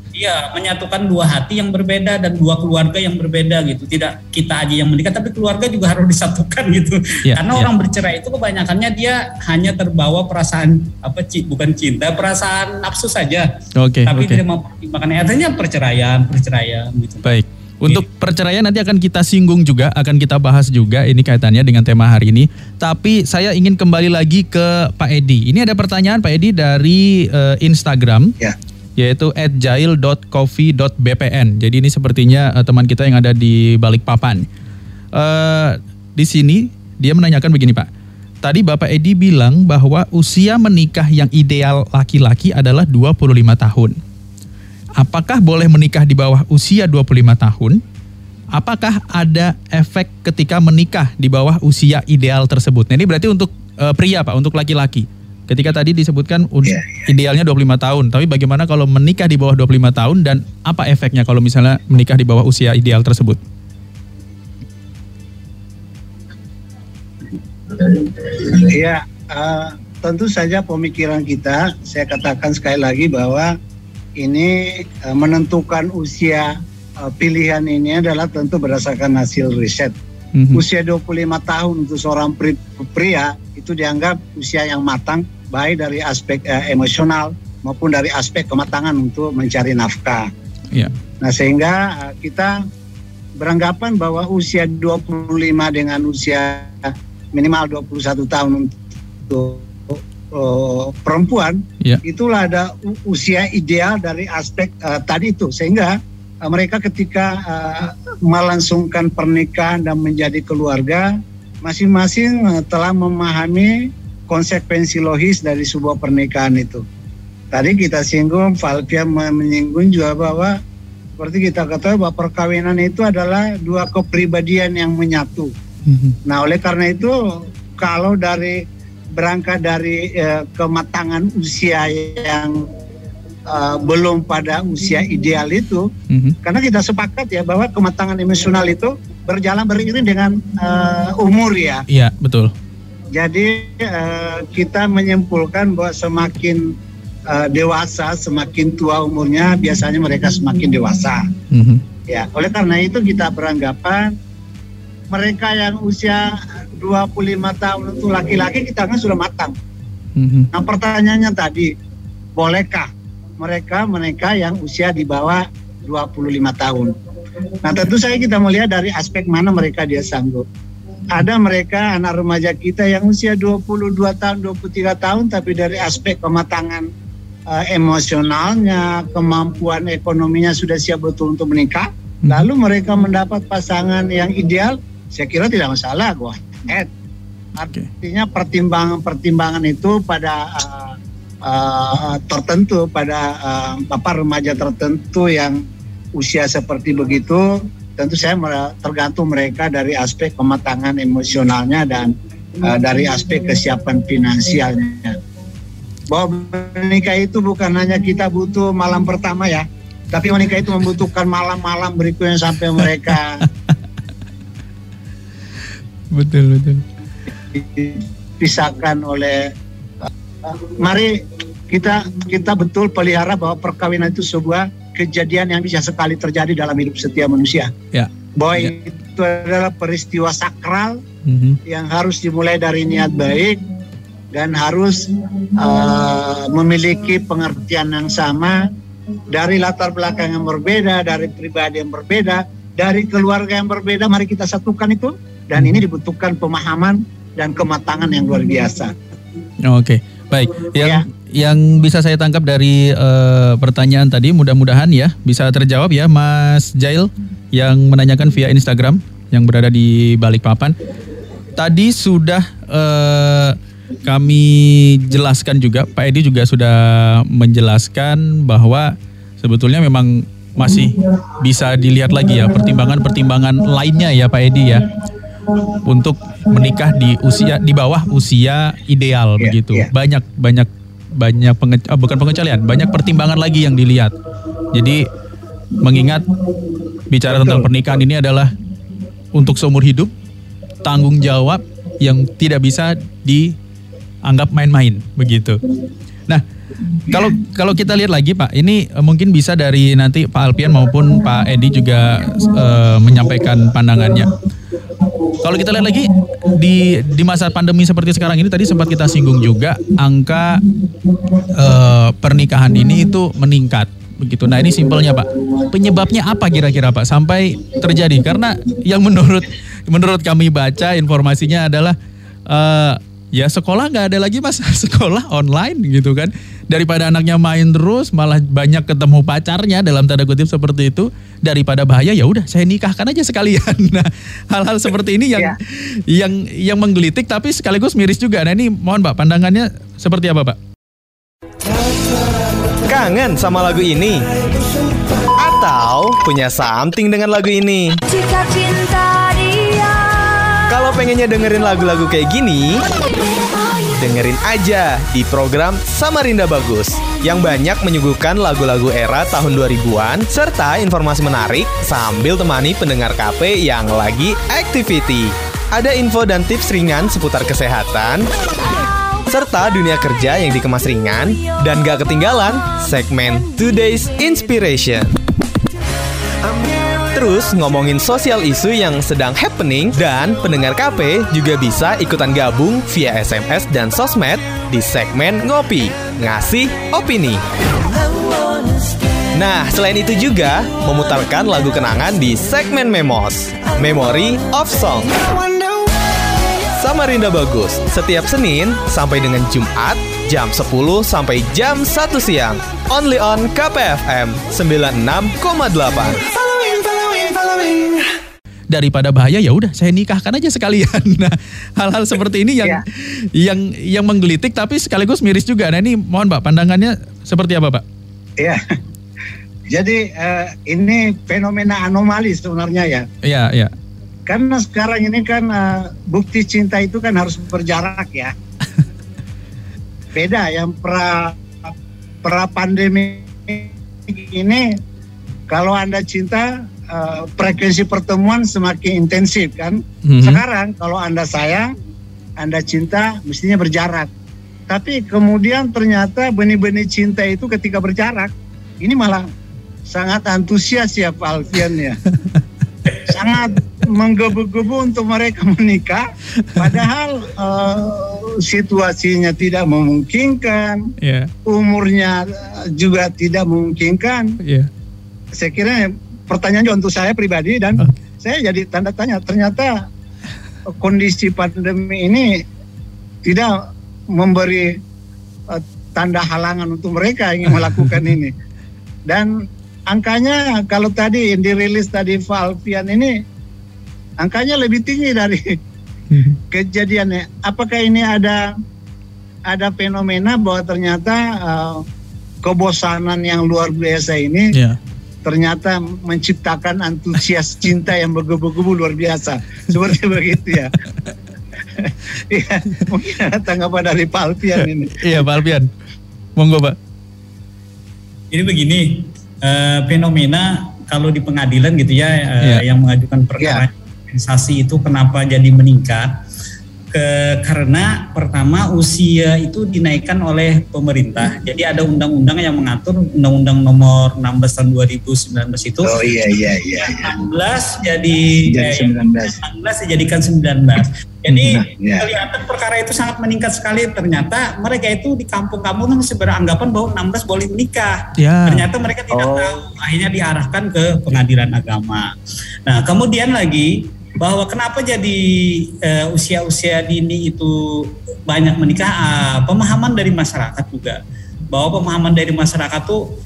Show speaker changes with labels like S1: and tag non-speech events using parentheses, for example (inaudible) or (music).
S1: Iya, menyatukan dua hati yang berbeda dan dua keluarga yang berbeda gitu. Tidak kita aja yang menikah, tapi keluarga juga harus (laughs) disatukan gitu.
S2: Iya,
S1: Karena
S2: iya.
S1: orang bercerai itu kebanyakannya dia hanya terbawa perasaan apa bukan cinta, perasaan nafsu saja.
S2: Oke,
S1: tapi
S2: oke.
S1: tidak mempertimbangkan artinya perceraian, perceraian gitu.
S2: Baik. Untuk perceraian nanti akan kita singgung juga, akan kita bahas juga ini kaitannya dengan tema hari ini. Tapi saya ingin kembali lagi ke Pak Edi. Ini ada pertanyaan Pak Edi dari eh, Instagram.
S3: Ya.
S2: Yaitu @jail.coffee.bpn. Jadi ini sepertinya eh, teman kita yang ada di Balikpapan. Eh di sini dia menanyakan begini Pak. Tadi Bapak Edi bilang bahwa usia menikah yang ideal laki-laki adalah 25 tahun apakah boleh menikah di bawah usia 25 tahun? Apakah ada efek ketika menikah di bawah usia ideal tersebut? Nah, ini berarti untuk eh, pria Pak, untuk laki-laki. Ketika tadi disebutkan us- idealnya 25 tahun, tapi bagaimana kalau menikah di bawah 25 tahun dan apa efeknya kalau misalnya menikah di bawah usia ideal tersebut?
S3: Iya, eh, tentu saja pemikiran kita, saya katakan sekali lagi bahwa ini eh, menentukan usia eh, pilihan ini adalah tentu berdasarkan hasil riset.
S2: Mhm.
S3: Usia 25 tahun untuk seorang pri- pria itu dianggap usia yang matang baik dari aspek eh, emosional maupun dari aspek kematangan untuk mencari nafkah.
S2: Iya.
S3: Nah, sehingga eh, kita beranggapan bahwa usia 25 dengan usia minimal 21 tahun untuk eh, perempuan
S2: Iya.
S3: itulah ada usia ideal dari aspek eh, tadi itu sehingga eh, mereka ketika eh, melangsungkan pernikahan dan menjadi keluarga masing-masing eh, telah memahami konsekuensi logis dari sebuah pernikahan itu. Tadi kita singgung, Valvia me- menyinggung juga bahwa seperti kita ketahui bahwa perkawinan itu adalah dua kepribadian yang menyatu.
S2: Mhm.
S3: Nah, oleh karena itu kalau dari berangkat dari eh, kematangan usia yang eh, belum pada usia ideal itu,
S2: Mhm.
S3: karena kita sepakat ya bahwa kematangan emosional itu berjalan beriring dengan eh, umur ya.
S2: Iya, betul.
S3: Jadi eh, kita menyimpulkan bahwa semakin eh, dewasa, semakin tua umurnya, biasanya mereka semakin dewasa.
S2: Mhm.
S3: Ya, oleh karena itu kita beranggapan mereka yang usia 25 tahun itu laki-laki kita kan sudah matang.
S2: Mhm.
S3: Nah pertanyaannya tadi, bolehkah mereka mereka yang usia di bawah 25 tahun? Nah tentu saja kita melihat dari aspek mana mereka dia sanggup. Ada mereka anak remaja kita yang usia 22 tahun, 23 tahun tapi dari aspek kematangan eh, emosionalnya, kemampuan ekonominya sudah siap betul untuk menikah. Lalu mereka mendapat pasangan yang ideal, saya kira tidak masalah, go ahead. Artinya pertimbangan-pertimbangan itu pada eh, eh, tertentu pada eh, apa remaja tertentu yang usia seperti begitu, tentu saya tergantung mereka dari aspek kematangan emosionalnya dan eh, dari aspek kesiapan finansialnya. Bahwa menikah itu bukan hanya kita butuh malam pertama ya, tapi menikah itu membutuhkan malam-malam berikutnya sampai mereka (laughs)
S2: Betul, betul.
S3: dipisahkan oleh mari kita kita betul pelihara bahwa perkawinan itu sebuah kejadian yang bisa sekali terjadi dalam hidup setiap manusia.
S2: Ya.
S3: Bahwa itu adalah peristiwa sakral
S2: Mhm.
S3: yang harus dimulai dari niat baik dan harus uh, memiliki pengertian yang sama dari latar belakang yang berbeda, dari pribadi yang berbeda, dari keluarga yang berbeda. Mari kita satukan itu dan ini dibutuhkan pemahaman dan kematangan yang luar biasa.
S2: Oke, baik. Yang yang bisa saya tangkap dari eh, pertanyaan tadi, mudah-mudahan ya bisa terjawab ya, Mas Jail yang menanyakan via Instagram yang berada di Balikpapan. Tadi sudah eh, kami jelaskan juga, Pak Edi juga sudah menjelaskan bahwa sebetulnya memang masih bisa dilihat lagi ya pertimbangan-pertimbangan lainnya ya Pak Edi ya untuk menikah di usia di bawah usia ideal begitu. Banyak banyak banyak penge, ah, bukan pengecualian, banyak pertimbangan lagi yang dilihat. Jadi mengingat bicara tentang pernikahan ini adalah untuk seumur hidup, tanggung jawab yang tidak bisa dianggap main-main begitu. Nah, Kalau kalau kita lihat lagi Pak, ini uh, mungkin bisa dari nanti Pak Alpian maupun Pak Edi juga uh, menyampaikan pandangannya. Kalau kita lihat lagi di di masa pandemi seperti sekarang ini tadi sempat kita singgung juga angka uh, pernikahan ini itu meningkat begitu. Nah ini simpelnya Pak, penyebabnya apa kira-kira Pak sampai terjadi? Karena yang menurut menurut kami baca informasinya adalah uh, ya sekolah nggak ada lagi mas (laughs) sekolah online gitu kan daripada anaknya main terus malah banyak ketemu pacarnya dalam tanda kutip seperti itu daripada bahaya ya udah saya nikahkan aja sekalian (laughs) nah hal-hal seperti ini yang
S3: Ya.
S2: yang yang menggelitik tapi sekaligus miris juga nah ini mohon pak pandangannya seperti apa pak
S4: Kangen sama lagu ini? Atau punya something dengan lagu ini?
S5: Jika cinta
S4: Kalau pengennya dengerin lagu-lagu kayak gini, dengerin aja di program Samarinda Bagus yang banyak menyuguhkan lagu-lagu era tahun 2000-an serta informasi menarik sambil temani pendengar KP yang lagi activity. Ada info dan tips ringan seputar kesehatan, serta dunia kerja yang dikemas ringan dan gak ketinggalan segmen Today's Inspiration. Terus ngomongin sosial isu yang sedang happening dan pendengar KP juga bisa ikutan gabung via SMS dan sosmed di segmen Ngopi, Ngasih Opini. Nah, selain itu juga memutarkan lagu kenangan di segmen Memos, Memory of Song. Samarinda Bagus, setiap Senin sampai dengan Jumat jam 10 sampai jam 1 siang. Only on KPFM 96,8.
S2: Daripada bahaya ya udah saya nikahkan aja sekalian (laughs) nah hal-hal seperti ini yang yang yang menggelitik tapi sekaligus miris juga nah ini mohon pak pandangannya seperti apa pak
S3: Ya. Jadi eh, ini fenomena anomali sebenarnya ya.
S2: Iya, iya.
S3: Karena sekarang ini kan eh, bukti cinta itu kan harus berjarak ya. (laughs) Beda yang pra pra pandemi ini kalau Anda cinta eh, frekuensi pertemuan semakin intensif kan.
S2: Mhm.
S3: Sekarang kalau Anda sayang, Anda cinta mestinya berjarak. Tapi kemudian ternyata benih-benih cinta itu ketika berjarak ini malah sangat antusias ya Pak Alfian ya. (laughs) sangat menggebu-gebu untuk mereka menikah padahal eh, situasinya tidak memungkinkan,
S2: Iya.
S3: umurnya juga tidak memungkinkan.
S2: Iya.
S3: Saya kira pertanyaan untuk saya pribadi dan saya jadi tanda tanya ternyata kondisi pandemi ini tidak memberi eh, tanda halangan untuk mereka ingin (laughs) melakukan ini. Dan angkanya kalau tadi yang dirilis tadi Pak Alfian ini angkanya lebih tinggi dari kejadiannya. Apakah ini ada ada fenomena bahwa ternyata eh, kebosanan yang luar biasa ini
S2: Iya.
S3: Ternyata menciptakan antusias cinta yang bergebu-gebu luar biasa. Seperti (laughs) begitu ya. (laughs) Iya, mungkin ada tanggapan dari Pak Alfian ini.
S2: Iya Pak Alfian. Monggo Pak.
S1: Jadi begini, eh, fenomena kalau di pengadilan gitu ya, eh,
S2: Iya.
S1: yang mengajukan perkara kompensasi itu kenapa jadi meningkat? Ke, karena pertama usia itu dinaikkan oleh pemerintah. Jadi ada undang-undang yang mengatur Undang-Undang Nomor 16 tahun 2019 itu.
S3: Oh iya iya iya.
S1: 16 jadi
S3: Jadi
S1: eh,
S3: 19.
S1: 16 dijadikan 19. Jadi
S3: Nah, iya.
S1: kelihatan perkara itu sangat meningkat sekali. Ternyata mereka itu di kampung-kampung masih beranggapan bahwa 16 boleh menikah.
S2: Ya.
S1: Ternyata mereka tidak tahu. Akhirnya diarahkan ke pengadilan agama. Nah, kemudian lagi bahwa kenapa jadi eh, usia-usia dini itu banyak menikah? Ah, pemahaman dari masyarakat juga. Bahwa pemahaman dari masyarakat tuh